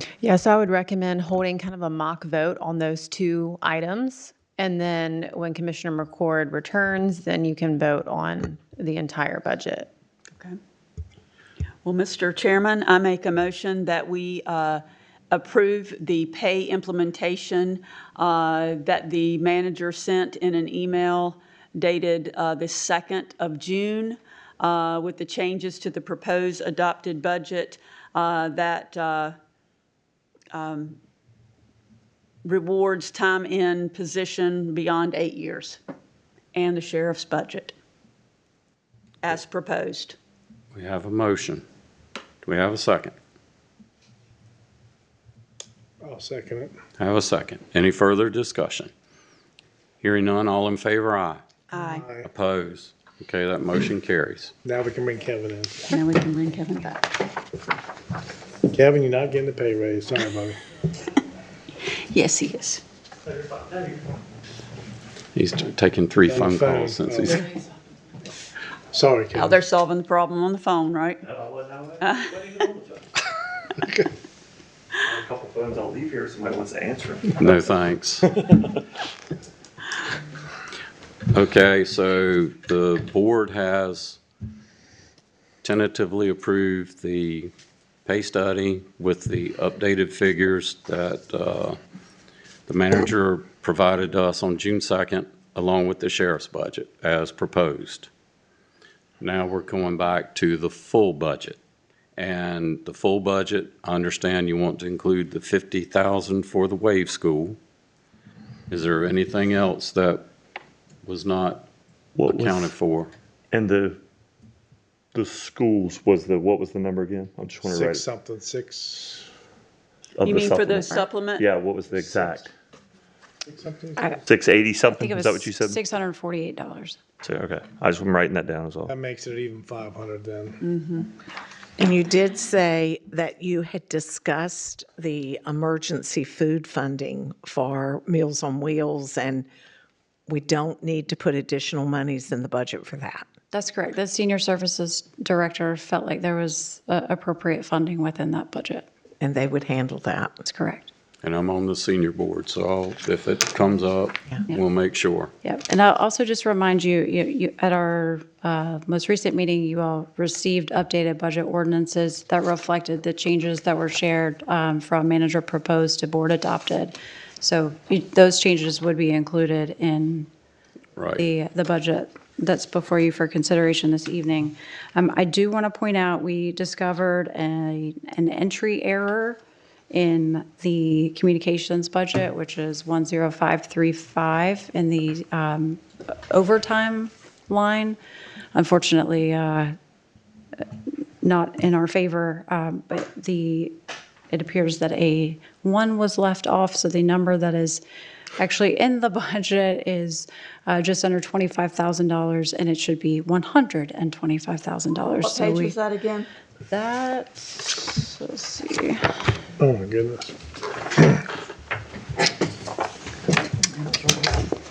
Yeah, so I would recommend holding kind of a mock vote on those two items. And then when Commissioner McCord returns, then you can vote on the entire budget. Okay. Well, Mr. Chairman, I make a motion that we uh, approve the pay implementation uh, that the manager sent in an email dated uh, the 2nd of June uh, with the changes to the proposed adopted budget uh, that uh, um, rewards time in position beyond eight years and the sheriff's budget as proposed. We have a motion. Do we have a second? I'll second it. I Have a second. Any further discussion? Hearing none, all in favor, aye. Aye. Aye. Oppose. Okay, that motion carries. Now we can bring Kevin in. Now we can bring Kevin back. Kevin, you're not getting the pay raise. Sorry, buddy. Yes, he is. He's taking three On the phone phone. calls since he's, Sorry, Now Kevin. they're solving the problem on the phone, right? No, I wasn't. I wasn't- I wasn't even on the phone. I had A couple phones, I'll leave here, if somebody wants to answer 'em. no thanks. Okay, so the board has tentatively approved the pay study with the updated figures that uh, the manager provided us on June 2nd, along with the sheriff's budget as proposed. Now we're going back to the full budget. And the full budget, I understand you want to include the 50,000 for the wave school. Is there anything else that was not What was- accounted for? And the, the schools was the, what was the number again? I'm just want to write. Six something, six, of You the mean for the supplement. supplement? Yeah, what was the exact? six something? Six eighty something? think it Is was that what you said? Six hundred and forty-eight dollars. So, Okay, I just, I'm writing that down as well. That makes it even five hundred Mm. then. And you did say that you had discussed the emergency food funding for Meals on Wheels, and we don't need to put additional monies in the budget for that. That's correct. The senior services director felt like there was uh, appropriate funding within that budget. And they would handle that. That's correct. And I'm on the senior board, so I'll, if it comes up, we'll make sure. Yep. And I'll also just remind you, you, you, at our, uh, most recent meeting, you all received updated budget ordinances that reflected the changes that were shared, um, from manager proposed to board adopted. So you- those changes would be included in Right. the, the budget that's before you for consideration this evening. Um, I do want to point out, we discovered a, an entry error in the communications budget, which is 10535 in the um, overtime line. Unfortunately, uh, not in our favor, um, but the, it appears that a one was left off, so the number that is actually in the budget is uh, just under $25,000, and it should be $125,000. So we- that again? Uh-huh. That, let's see, Oh, my goodness.